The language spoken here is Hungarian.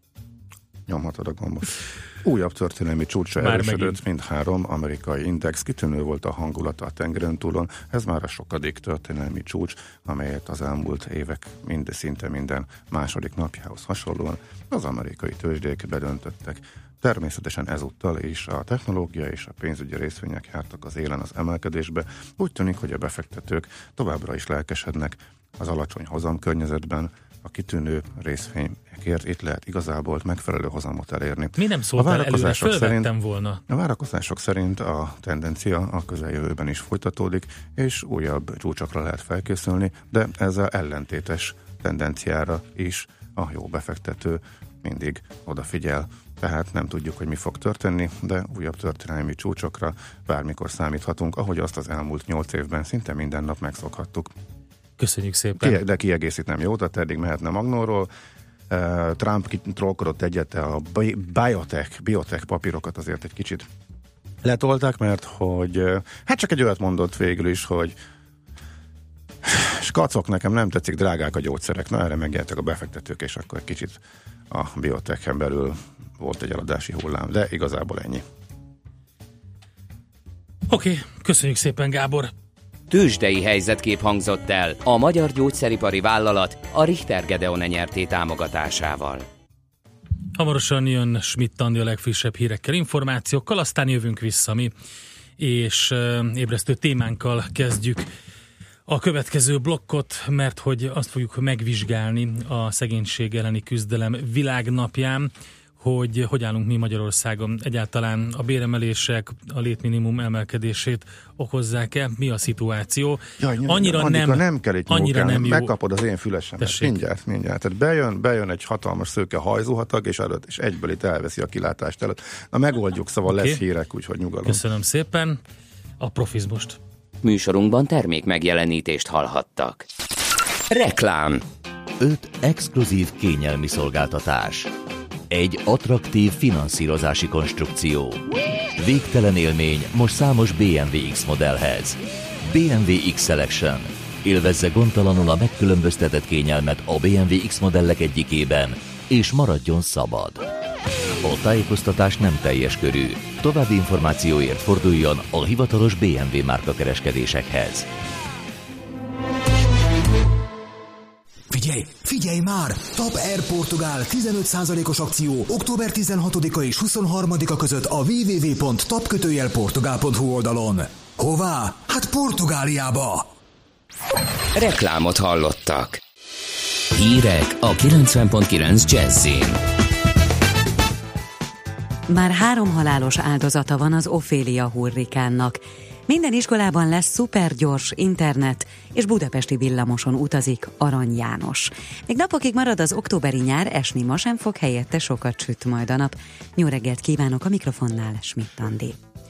Nyomhatod a gombot. Újabb történelmi csúcsra Már erősödött, megint. mint három amerikai index. Kitűnő volt a hangulata a tengeren túlon. Ez már a sokadik történelmi csúcs, amelyet az elmúlt évek mind, szinte minden második napjához hasonlóan az amerikai tőzsdék bedöntöttek. Természetesen ezúttal is a technológia és a pénzügyi részvények jártak az élen az emelkedésbe. Úgy tűnik, hogy a befektetők továbbra is lelkesednek az alacsony hozam környezetben, a kitűnő részvényekért itt lehet igazából megfelelő hozamot elérni. Mi nem szóltál előre? várakozások Fölvettem szerint- volna. A várakozások szerint a tendencia a közeljövőben is folytatódik, és újabb csúcsokra lehet felkészülni, de ezzel ellentétes tendenciára is a jó befektető mindig odafigyel. Tehát nem tudjuk, hogy mi fog történni, de újabb történelmi csúcsokra bármikor számíthatunk, ahogy azt az elmúlt nyolc évben szinte minden nap megszokhattuk. Köszönjük szépen. Ki, de kiegészítem jó, tehát eddig mehetne Magnóról. Trump trollkodott egyet a bi- biotech, biotech papírokat azért egy kicsit letolták, mert hogy hát csak egy olyat mondott végül is, hogy skacok, nekem nem tetszik, drágák a gyógyszerek. Na erre megjeltek a befektetők, és akkor egy kicsit a biotechen belül volt egy eladási hullám, de igazából ennyi. Oké, okay, köszönjük szépen Gábor. Tőzsdei helyzetkép hangzott el a Magyar Gyógyszeripari Vállalat, a Richter Gedeon nyerté támogatásával. Hamarosan jön Schmidt Andi a legfrissebb hírekkel, információkkal, aztán jövünk vissza mi, és ébresztő témánkkal kezdjük a következő blokkot, mert hogy azt fogjuk megvizsgálni a szegénység elleni küzdelem világnapján, hogy hogy állunk mi Magyarországon. Egyáltalán a béremelések, a létminimum emelkedését okozzák-e? Mi a szituáció? Jaj, annyira Annika, nem, nem kell itt annyira nem jó. Megkapod az én fülesemet. Tessék. Mindjárt, mindjárt. Tehát bejön, bejön egy hatalmas szőke hajzóhatag, és előtt, és egyből itt elveszi a kilátást előtt. Na megoldjuk, szóval Oké. lesz hírek, úgyhogy nyugalom. Köszönöm szépen a profizmust. Műsorunkban termék megjelenítést hallhattak. Reklám 5 exkluzív kényelmi szolgáltatás. Egy attraktív finanszírozási konstrukció. Végtelen élmény most számos BMW X modellhez. BMW X Selection. Élvezze gondtalanul a megkülönböztetett kényelmet a BMW X modellek egyikében, és maradjon szabad. A tájékoztatás nem teljes körű. További információért forduljon a hivatalos BMW márka kereskedésekhez. Figyelj, figyelj már! Tap Air Portugál 15%-os akció október 16-a és 23-a között a www.tapkötőjelportugál.hu oldalon. Hová? Hát Portugáliába! Reklámot hallottak. Hírek a 90.9 Jazzin. Már három halálos áldozata van az Ophélia hurrikánnak. Minden iskolában lesz szupergyors internet, és budapesti villamoson utazik Arany János. Még napokig marad az októberi nyár, esni ma sem fog, helyette sokat süt majd a nap. Jó reggelt kívánok a mikrofonnál, Schmidt Andi.